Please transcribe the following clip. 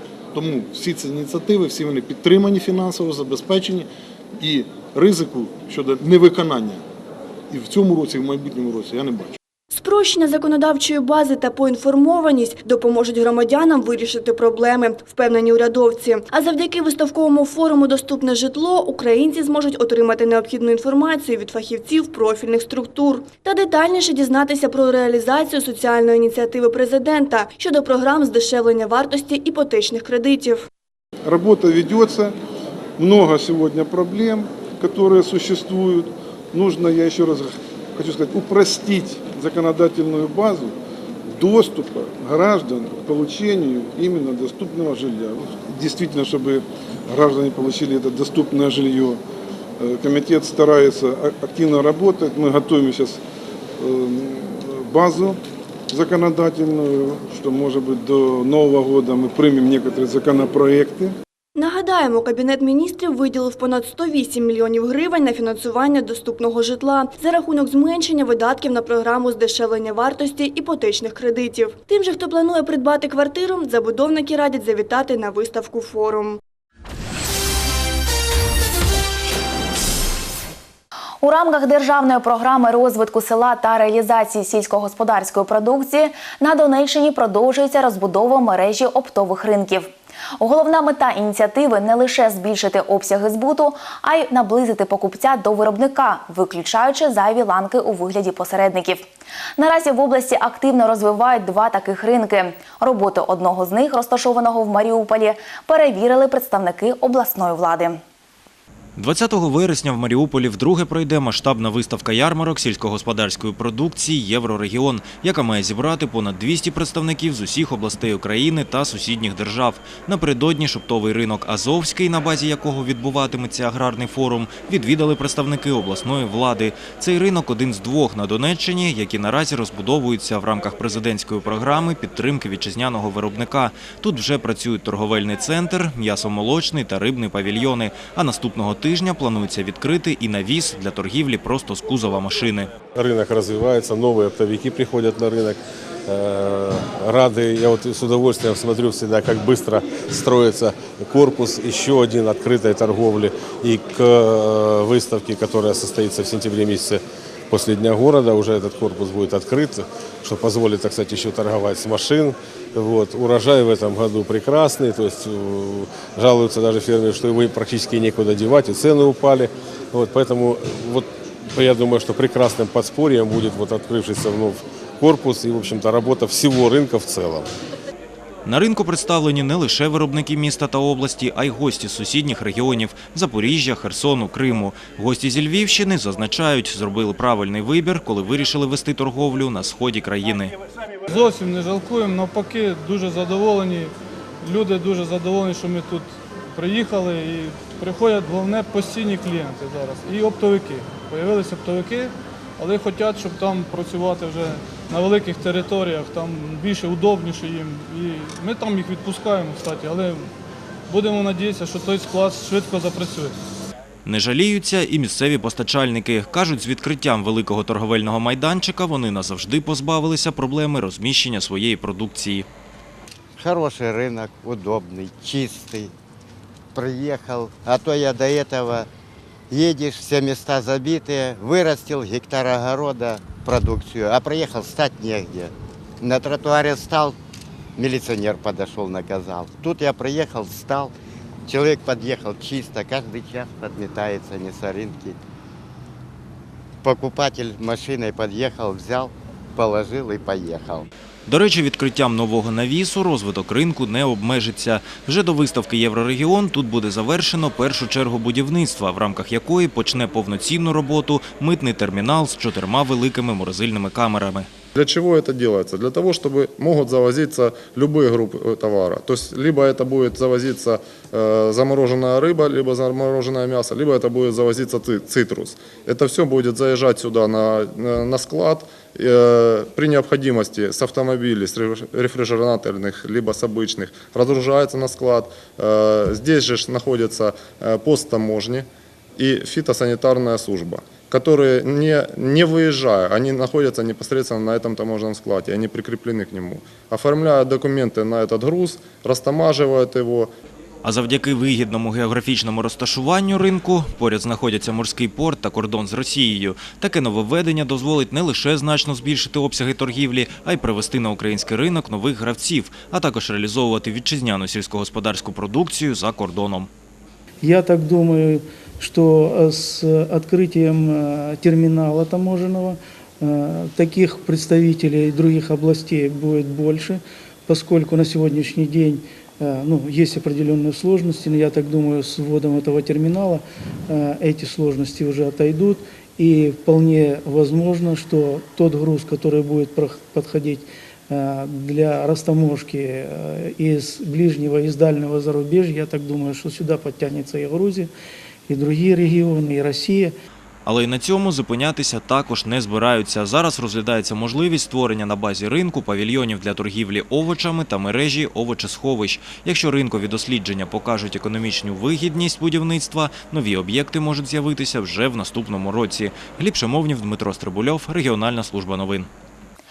Тому всі ці ініціативи, всі вони підтримані фінансово, забезпечені і ризику щодо невиконання і в цьому році, і в майбутньому році я не бачу. Спрощення законодавчої бази та поінформованість допоможуть громадянам вирішити проблеми, впевнені урядовці. А завдяки виставковому форуму «Доступне житло» українці зможуть отримати необхідну інформацію від фахівців профільних структур та детальніше дізнатися про реалізацію соціальної ініціативи президента щодо програм здешевлення вартості іпотечних кредитів. Работа ведется, много сегодня проблем, которые существуют. Нужно, я еще раз хочу сказать, упростить законодательную базу доступа граждан к получению именно доступного жилья. Действительно, чтобы граждане получили это доступное жилье. Э, Комитет старается активно работать. Мы готовим сейчас э, базу законодательную, что, может быть, до Нового года мы примем некоторые законопроекты. Нагадаємо, Кабінет міністрів виділив понад 108 мільйонів гривень на фінансування доступного житла за рахунок зменшення видатків на програму здешевлення вартості іпотечних кредитів. Тим же, хто планує придбати квартиру, забудовники радять завітати на виставку форум. У рамках державної програми розвитку села та реалізації сільськогосподарської продукції на Донеччині продовжується розбудова мережі оптових ринків. Головна мета ініціативи не лише збільшити обсяги збуту, а й наблизити покупця до виробника, виключаючи зайві ланки у вигляді посередників. Наразі в області активно розвивають два таких ринки. Роботу одного з них, розташованого в Маріуполі, перевірили представники обласної влади. 20 вересня в Маріуполі вдруге пройде масштабна виставка ярмарок сільськогосподарської продукції Єврорегіон, яка має зібрати понад 200 представників з усіх областей України та сусідніх держав. Напередодні шоптовий ринок Азовський, на базі якого відбуватиметься аграрний форум, відвідали представники обласної влади. Цей ринок один з двох на Донеччині, які наразі розбудовуються в рамках президентської програми підтримки вітчизняного виробника. Тут вже працюють торговельний центр, м'ясомолочний та рибний павільйони. А наступного тижня планується відкрити і навіс для торгівлі просто з кузова машини. Ринок розвивається, нові оптовики приходять на ринок. Е, рады. Я вот с удовольствием смотрю всегда, как быстро строится корпус еще один открытой торговли и к э, выставке, которая состоится в сентябре месяце после Дня города уже этот корпус будет открыт, что позволит, кстати, еще торговать с машин. Вот. Урожай в этом году прекрасный, то есть э, жалуются даже фермеры, что его практически некуда девать, и цены упали. Вот. Поэтому вот, я думаю, что прекрасным подспорьем будет вот открывшийся вновь корпус и, в общем-то, работа всего рынка в целом. На ринку представлені не лише виробники міста та області, а й гості з сусідніх регіонів – Запоріжжя, Херсону, Криму. Гості зі Львівщини зазначають, зробили правильний вибір, коли вирішили вести торговлю на сході країни. Зовсім не жалкуємо, навпаки, дуже задоволені. Люди дуже задоволені, що ми тут приїхали і приходять головне постійні клієнти зараз. І оптовики. Появилися оптовики, але хочуть, щоб там працювати вже на великих територіях, там більше удобніше їм. І ми там їх відпускаємо, кстати, але будемо сподіватися, що той склад швидко запрацює. Не жаліються і місцеві постачальники. Кажуть, з відкриттям великого торговельного майданчика вони назавжди позбавилися проблеми розміщення своєї продукції. Хороший ринок, удобний, чистий. Приїхав, а то я до цього едешь, все места забитые, вырастил гектар огорода, продукцию, а приехал стать негде. На тротуаре стал, милиционер подошел, наказал. Тут я приехал, встал, человек подъехал чисто, каждый час подметается, не соринки. Покупатель машиной подъехал, взял, положил и поехал. До речі, відкриттям нового навісу розвиток ринку не обмежиться. Вже до виставки Єврорегіон тут буде завершено першу чергу будівництва, в рамках якої почне повноцінну роботу митний термінал з чотирма великими морозильними камерами. Для чего это делается? Для того, чтобы могут завозиться любые группы э, товара. То есть, либо это будет завозиться э, замороженная рыба, либо замороженное мясо, либо это будет завозиться цитрус. Это все будет заезжать сюда на, на склад э, при необходимости с автомобилей, с рефрижераторных, либо с обычных, разгружается на склад. Здесь же находится пост таможни и фитосанитарная служба которые не, не выезжая, они находятся непосредственно на этом таможенном складе, они прикреплены к нему. Оформляют документы на этот груз, растамаживают его. А завдяки вигідному географічному розташуванню ринку поряд знаходяться морський порт та кордон з Росією. Таке нововведення дозволить не лише значно збільшити обсяги торгівлі, а й привести на український ринок нових гравців, а також реалізовувати вітчизняну сільськогосподарську продукцію за кордоном. Я так думаю. Что э, с открытием э, терминала таможенного э, таких представителей других областей будет больше, поскольку на сегодняшний день ну, есть определенные сложности, но я так думаю, с вводом этого терминала эти сложности уже отойдут, и вполне возможно, что тот груз, который будет подходить для растаможки из ближнего из дальнего зарубежья, я так думаю, что сюда подтянется и Грузия, и другие регионы, и Россия. Але й на цьому зупинятися також не збираються. Зараз розглядається можливість створення на базі ринку павільйонів для торгівлі овочами та мережі овочесховищ. Якщо ринкові дослідження покажуть економічну вигідність будівництва, нові об'єкти можуть з'явитися вже в наступному році. Гліб Шамовнів, Дмитро Стрибульов, Регіональна служба новин.